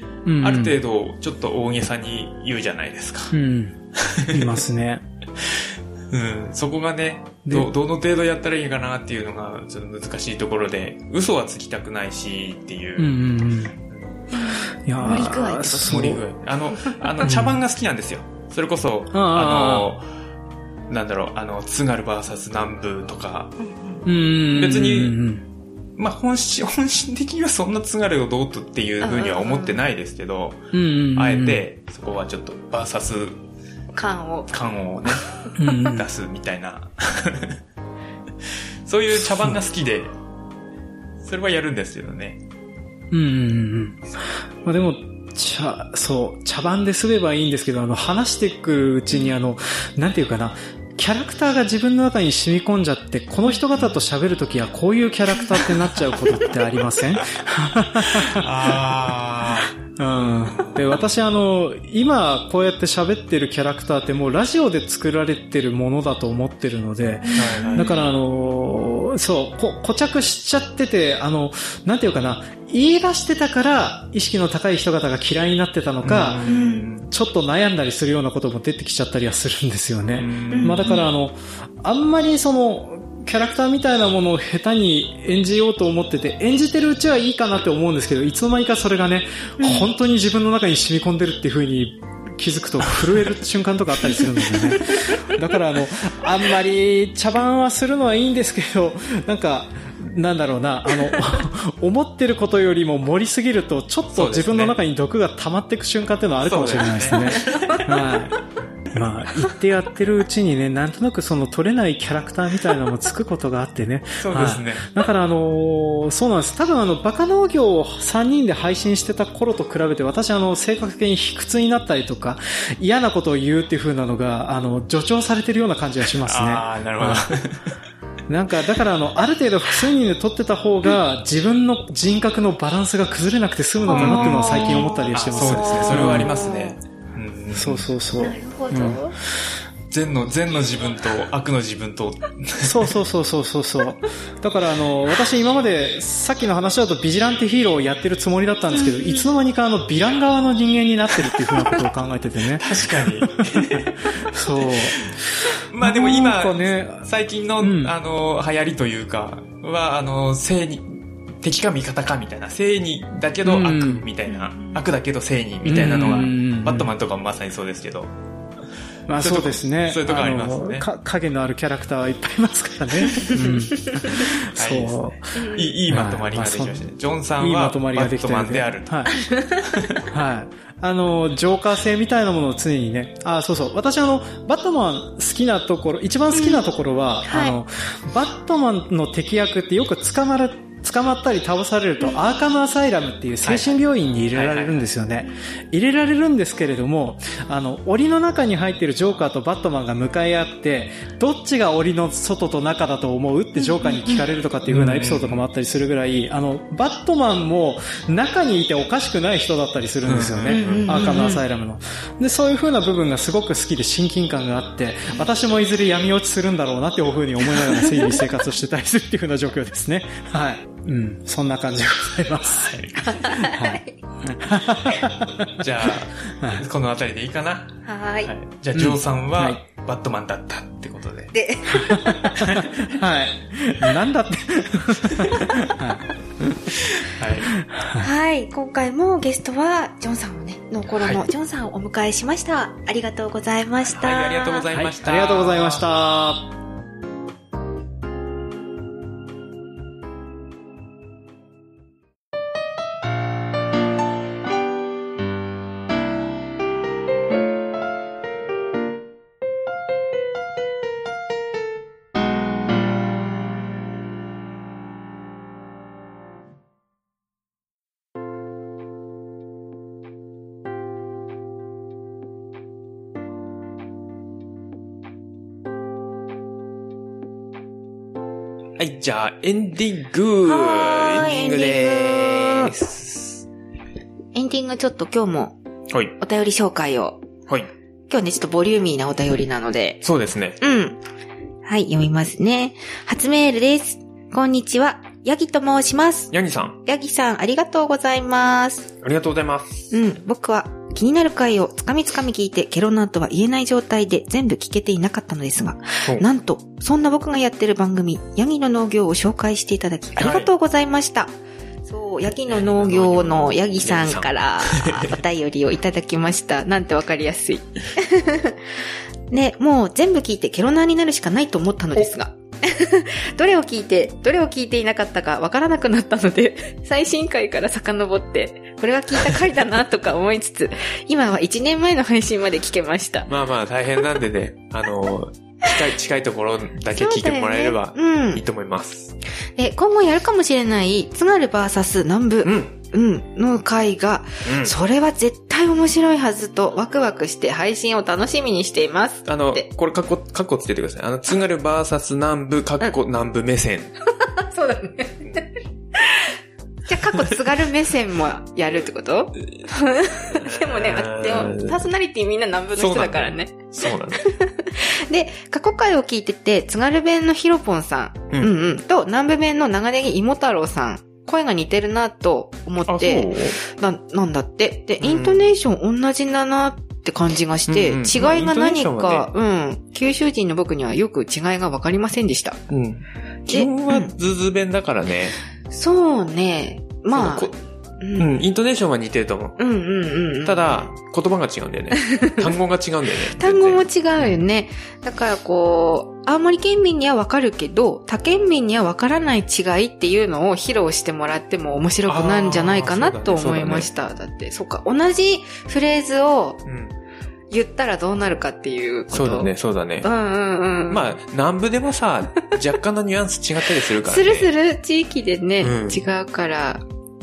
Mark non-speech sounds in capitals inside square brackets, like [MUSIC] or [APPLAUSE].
ある程度ちょっと大げさに言うじゃないですか。うん。うん。いますね。うん、そこがね、でど、どの程度やったらいいかなっていうのがちょっと難しいところで、嘘はつきたくないしっていう。うんうんうん。いやー盛り具合ってことそう盛り具合。あの、あ [LAUGHS] の、茶番が好きなんですよ。それこそ、あああの、なんだろう、あの、津軽 VS 南部とか、うんうんうん。別にうんうんまあ、本心、 [LAUGHS] 本心的にはそんな津軽をどうとっていうふうには思ってないですけど、うんうんうん。あえて、そこはちょっと VS 感を。感をね、う [LAUGHS] んうん、出すみたいな。 [LAUGHS] そういう茶番が好きで、それはやるんですけどね。うんうんうんうん。まあでも、茶、そう、茶番ですればいいんですけど、あの、話してくるうちに、あの、なんていうかな、キャラクターが自分の中に染み込んじゃって、この人方と喋るときはこういうキャラクターってなっちゃうことってありませんあうん。で、私あの、今こうやって喋ってるキャラクターってもうラジオで作られてるものだと思ってるので、あだから、あのーそう、こ、固着しちゃってて、あの、なんていうかな、言い出してたから、意識の高い人方が嫌いになってたのか、ちょっと悩んだりするようなことも出てきちゃったりはするんですよね。まあだから、あの、あんまりその、キャラクターみたいなものを下手に演じようと思ってて、演じてるうちはいいかなって思うんですけど、いつの間にかそれがね、本当に自分の中に染み込んでるっていう風に気づくと震える瞬間とかあったりするんですよね。だからあの、あんまり茶番はするのはいいんですけど、なんか、なんだろうな、あの、思ってることよりも盛りすぎると、ちょっと自分の中に毒が溜まっていく瞬間っていうのはあるかもしれないですね。はい。まあ、言ってやってるうちにね、なんとなくその取れないキャラクターみたいなのもつくことがあってね。そうですね。だからあのーそうなんです。多分あの、バカ農業を3人で配信してた頃と比べて、私あの、性格的に卑屈になったりとか、嫌なことを言うっていう風なのが、あの、助長されてるような感じがしますね。ああ、なるほど。なんか、だからあの、ある程度複数人で撮ってた方が、自分の人格のバランスが崩れなくて済むのかなっていうのは最近思ったりしてまあす。そうですね。それはありますね。うんそうそうそう。なるほど。うん善の、善の自分と悪の自分と、。そうそうそうそうそうそう。だからあの、私今までさっきの話だとビジランテヒーローをやってるつもりだったんですけど、いつの間にかあの、ヴィラン側の人間になってるっていうふうなことを考えててね確かに。そう。 [LAUGHS] まあでもな今ん、かね、最近の、うんあの、流行りというか、は、あの、正に、敵か味方かみたいな、正にだけどう悪んみたいな、悪だけど正にみたいなのが、うんバットマンとかもまさにそうですけど、まあそういうそとうこですね。そういうとこありますねあのか影のあるキャラクターはいっぱいいますからね。うん、そう。いい、いいまとまりができましたね。ジョンさんいいは、まバとまりがでッきてトるマんンであると。はい。 [LAUGHS] はい。あの、ジョーカー性みたいなものを常にね。あ、そうそう。私あの、バットマン好きなところ、一番好きなところは、はいあの、バットマンの敵役ってよく捕まる、捕まったり倒されると、アーカムアサイラムっていう精神病院に入れられるんですよね。入れられるんですけれども、あの、檻の中に入ってるジョーカーとバットマンが向かい合って、どっちが檻の外と中だと思うってジョーカーに聞かれるとかっていう風なエピソードとかもあったりするぐらい、あの、バットマンも中にいておかしくない人だったりするんですよね。うんうんうんアーカムアサイラムの。で、そういう風な部分がすごく好きで親近感があって、私もいずれ闇落ちするんだろうなっていう風に思いながら推理生活をしてたりするっていう風な状況ですね。はい。うん。そんな感じでございます。はい。じゃあ、このあたりでいいかな。は。はいいじゃあ、ジョーさんうんは、はいバットマンだったってことで。で、はい。なんだって。はい。はい。はい。今回もゲストは、ジョンさんをね、の頃のジョンさんをお迎えしました。ありがとうございました。はい、ありがとうございはいました。ありがとうございました。はい、じゃあ、エンディングはーいエンディングでーす。エンディングちょっと今日もはい、お便り紹介を。はい。今日ね、ちょっとボリューミーなお便りなので。そうですね。うん。はい、読みますね。初メールです。こんにちは。ヤギと申します。ヤギさん、ヤギさん、ありがとうございます。ありがとうございます。うん、僕は気になる回をつかみつかみ聞いて、ケロナーとは言えない状態で全部聞けていなかったのですが、そうなんと、そんな僕がやってる番組、ヤギの農業を紹介していただき、ありがとうございました。そう、ヤギの農業のヤギさんからお便りをいただきました。なんてわかりやすい。 [LAUGHS] ね、もう全部聞いてケロナーになるしかないと思ったのですが。 [LAUGHS] どれを聞いて、どれを聞いていなかったかわからなくなったので、最新回から遡って、これは聞いた回だなとか思いつつ、今は1年前の配信まで聞けました。まあまあ、大変なんでね、あの、近い、近いところだけ聞いてもらえればそうだよねうんいいと思います。え、今後やるかもしれない、津軽バーサス南うん、部、うん。うん、の回が、それは絶対面白いはずとワクワクして配信を楽しみにしてい [LAUGHS] ます。あので、これ、カッコ、カッコつけてください。あの、津軽バーサス南部、カッコ南部目線。そうだね。じゃあ過去津軽目線もやるってことでもね、あでもパーソナリティみんな南部の人だからね。そうなんだ。で、過去回を聞いてて、津軽弁のヒロポンさん、ううん、うんうんと南部弁の長ネギ芋太郎さん、声が似てるなと思あ、そっうて、な、なんだって。で、んイントネーション同じだなって感じがして、うんうん違いが何まあイか、うん。九州人の僕にはよく違いが分かりませんでした。うん。基本はズズ弁だからね。そうね。まあそのこ、うん、うん、イントネーションは似てると思う。うんうんうん。た、だ、言葉が違うんだよね。単語が違うんだよね。単語も全然違うよね。だからこう、青森県民には分かるけど、他県民には分からない違いっていうのを披露してもらっても面白くなるんじゃないかなあーと思いました。だって、そうか、同じフレーズをうん。言ったらどうなるかっていうこと。そうだね、そうだねう。んうんうん。まあ、南部でも [LAUGHS] さ、若干のニュアンス違ったりするからすね。るする地域でね、うん違うから。